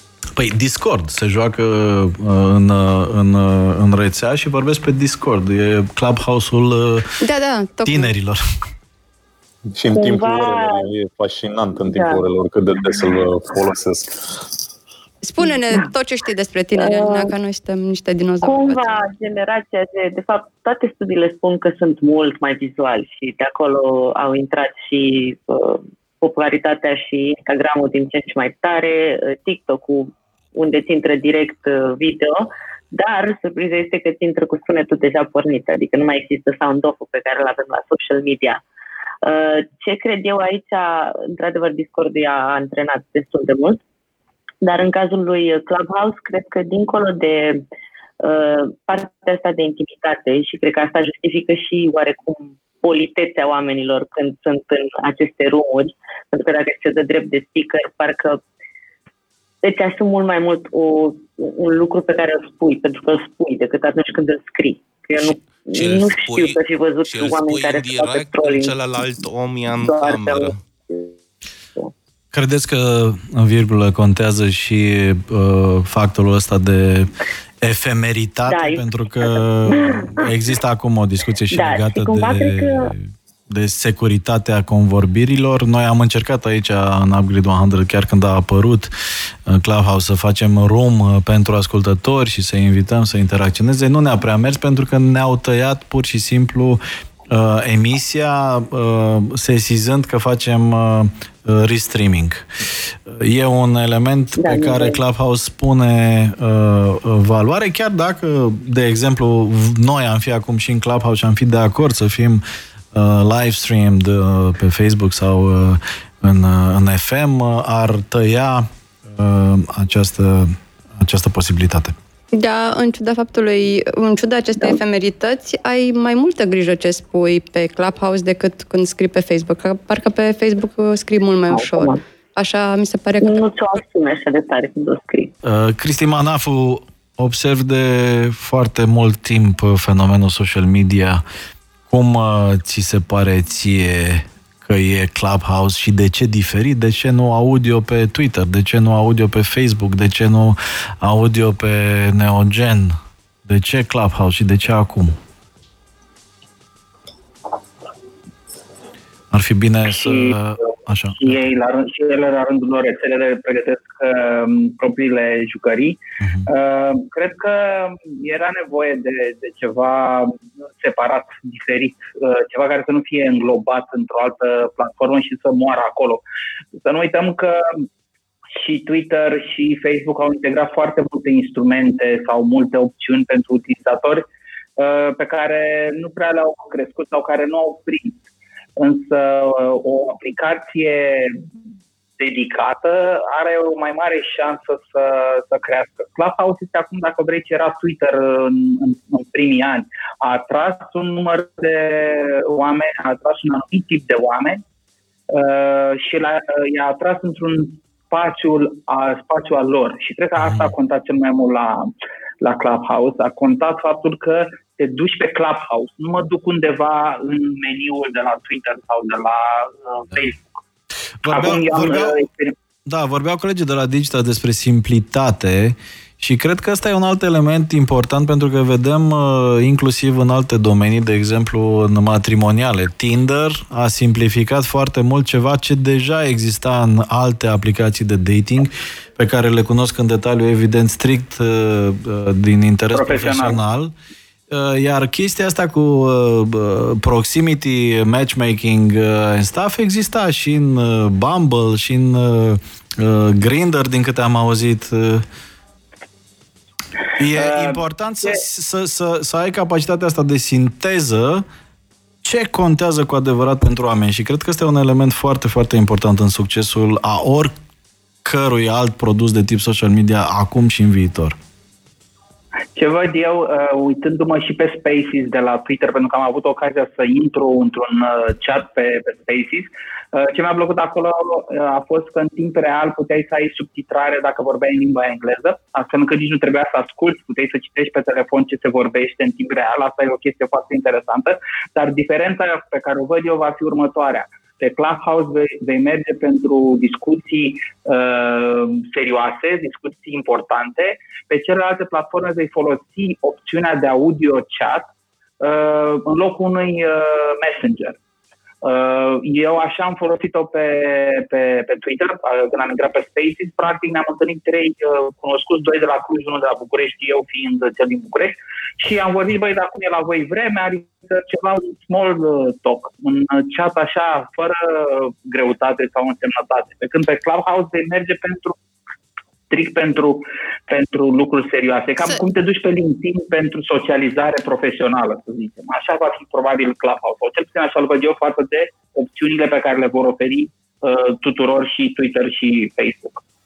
Păi Discord se joacă în, în, în rețea și vorbesc pe Discord. E clubhouse-ul da, da, tinerilor. Și în Cumva... timpul orelor, e fascinant în timpul da. orelor cât de des să folosesc. Spune-ne tot ce știi despre tine, uh, că noi suntem niște dinozauri. Cumva, generația de, de fapt, toate studiile spun că sunt mult mai vizuali și de acolo au intrat și uh, popularitatea și Instagram-ul din ce în ce mai tare, uh, TikTok-ul unde ți intră direct uh, video, dar surpriza este că ți intră cu sunetul deja pornit, adică nu mai există sound off-ul pe care îl avem la social media. Uh, ce cred eu aici, într-adevăr, Discord a antrenat destul de mult, dar în cazul lui Clubhouse, cred că dincolo de uh, partea asta de intimitate și cred că asta justifică și oarecum politețea oamenilor când sunt în aceste rumuri, pentru că dacă se dă drept de speaker, parcă Deci asum mult mai mult o, un lucru pe care îl spui, pentru că îl spui, decât atunci când îl scrii. Eu nu, nu știu să fi văzut oameni care să facă trolling. celălalt om e în cameră. Credeți că în virgulă contează și uh, factorul ăsta de efemeritate? Da, pentru că există acum o discuție și da, legată și de... Că de securitatea convorbirilor. Noi am încercat aici în Upgrade 100, chiar când a apărut uh, Clubhouse, să facem room uh, pentru ascultători și să invităm să interacționeze. Nu ne-a prea mers pentru că ne-au tăiat pur și simplu uh, emisia, uh, sesizând că facem uh, restreaming. E un element da, pe care Clubhouse spune uh, valoare, chiar dacă, de exemplu, noi am fi acum și în Clubhouse și am fi de acord să fim uh, live streamed uh, pe Facebook sau uh, în, uh, în FM, uh, ar tăia uh, această, această posibilitate. Da, în ciuda faptului, în ciuda acestei da. efemerități, ai mai multă grijă ce spui pe Clubhouse decât când scrii pe Facebook. Parcă pe Facebook uh, scrii mult mai ușor. Așa mi se pare că... Nu ți-o asume așa de tare când o scrii. Uh, Cristi Manafu, observ de foarte mult timp fenomenul social media. Cum uh, ți se pare ție că e Clubhouse și de ce diferit, de ce nu audio pe Twitter, de ce nu audio pe Facebook, de ce nu audio pe Neogen, de ce Clubhouse și de ce acum? Ar fi bine să Așa. Și, ei, la rând, și ele, la rândul lor, rețelele pregătesc uh, propriile jucării. Uh-huh. Uh, cred că era nevoie de, de ceva separat, diferit, uh, ceva care să nu fie înglobat într-o altă platformă și să moară acolo. Să nu uităm că și Twitter și Facebook au integrat foarte multe instrumente sau multe opțiuni pentru utilizatori uh, pe care nu prea le-au crescut sau care nu au prins însă o aplicație dedicată are o mai mare șansă să, să crească. Clubhouse este acum, dacă vrei, ce era Twitter în, în, în primii ani. A atras un număr de oameni, a atras un anumit tip de oameni uh, și l-a, i-a atras într-un spațiul, a, spațiu al lor. Și cred că asta a contat cel mai mult la, la Clubhouse. A contat faptul că te duci pe Clubhouse, nu mă duc undeva în meniul de la Twitter sau de la uh, Facebook. Vorbeau, Acum, vorbeau, uh, da, vorbeau colegii de la Digital despre simplitate și cred că ăsta e un alt element important pentru că vedem uh, inclusiv în alte domenii, de exemplu în matrimoniale. Tinder a simplificat foarte mult ceva ce deja exista în alte aplicații de dating pe care le cunosc în detaliu, evident, strict uh, uh din interes profesional. profesional Uh, iar chestia asta cu uh, uh, proximity matchmaking and stuff exista și în Bumble și în Grindr, din câte am auzit. E uh, important să, să, să, să ai capacitatea asta de sinteză ce contează cu adevărat pentru oameni și cred că este un element foarte, foarte important în succesul a oricărui alt produs de tip social media acum și în viitor. Ce văd eu, uh, uitându-mă și pe Spaces de la Twitter, pentru că am avut ocazia să intru într-un uh, chat pe, pe Spaces, uh, ce mi-a plăcut acolo uh, a fost că în timp real puteai să ai subtitrare dacă vorbeai în limba engleză, astfel încât nici nu trebuia să asculti, puteai să citești pe telefon ce se vorbește în timp real, asta e o chestie foarte interesantă, dar diferența pe care o văd eu va fi următoarea pe Clubhouse vei, vei merge pentru discuții uh, serioase, discuții importante. Pe celelalte platforme vei folosi opțiunea de audio chat uh, în locul unui uh, messenger. Uh, eu așa am folosit-o pe, pe, pe Twitter, uh, când am intrat pe Spaces. Practic ne-am întâlnit trei uh, cunoscuți, doi de la Cluj, unul de la București, eu fiind cel din București. Și am vorbit, băi, dacă cum e la voi vremea, adică ceva small talk, un chat așa, fără greutate sau însemnătate. Pe când pe Clubhouse vei merge pentru strict pentru, pentru lucruri serioase. Cam să... cum te duci pe LinkedIn pentru socializare profesională, să zicem. Așa va fi probabil Clubhouse, sau cel puțin așa-l văd eu față de opțiunile pe care le vor oferi uh, tuturor și Twitter și Facebook.